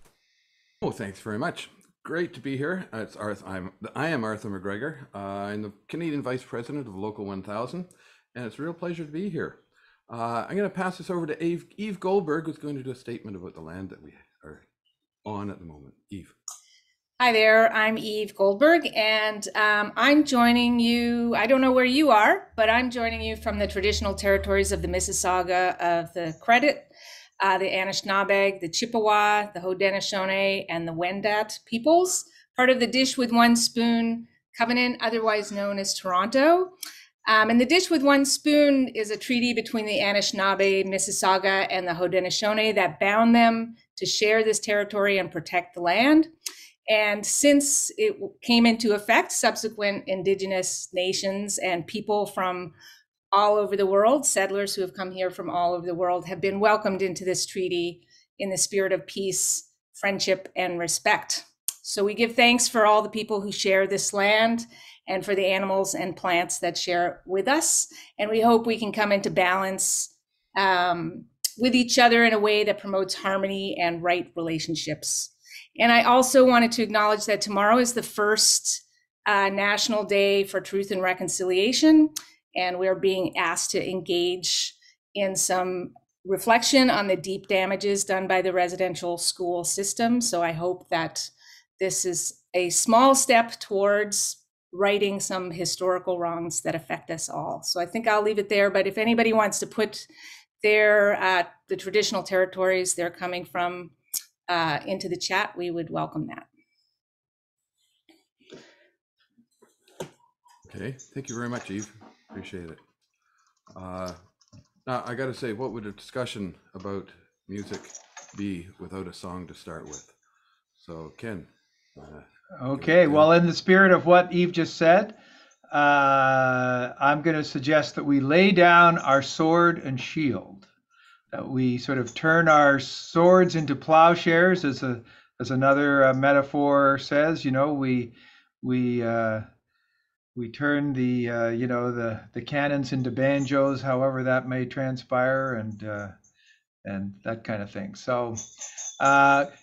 Oh, thanks very much. Great to be here. Uh, It's Arthur. I'm I am Arthur McGregor. Uh, I'm the Canadian Vice President of Local 1000, and it's a real pleasure to be here. Uh, I'm going to pass this over to Eve, Eve Goldberg, who's going to do a statement about the land that we are on at the moment. Eve. Hi there, I'm Eve Goldberg, and um, I'm joining you. I don't know where you are, but I'm joining you from the traditional territories of the Mississauga of the Credit, uh, the Anishinaabe, the Chippewa, the Haudenosaunee, and the Wendat peoples, part of the Dish with One Spoon Covenant, otherwise known as Toronto. Um, and the Dish with One Spoon is a treaty between the Anishinaabe, Mississauga, and the Haudenosaunee that bound them to share this territory and protect the land. And since it came into effect, subsequent Indigenous nations and people from all over the world, settlers who have come here from all over the world, have been welcomed into this treaty in the spirit of peace, friendship, and respect. So we give thanks for all the people who share this land and for the animals and plants that share it with us. And we hope we can come into balance um, with each other in a way that promotes harmony and right relationships. And I also wanted to acknowledge that tomorrow is the first uh, National Day for Truth and Reconciliation, and we're being asked to engage in some reflection on the deep damages done by the residential school system. So I hope that this is a small step towards righting some historical wrongs that affect us all. So I think I'll leave it there. But if anybody wants to put their uh, the traditional territories they're coming from uh, into the chat, we would welcome that. Okay, thank you very much, Eve. Appreciate it. Uh, now, I got to say, what would a discussion about music be without a song to start with? So, Ken. Uh, Okay, well, in the spirit of what Eve just said, uh, I'm going to suggest that we lay down our sword and shield, that we sort of turn our swords into plowshares, as a as another uh, metaphor says. You know, we we uh, we turn the uh, you know the the cannons into banjos, however that may transpire, and uh, and that kind of thing. So. Uh,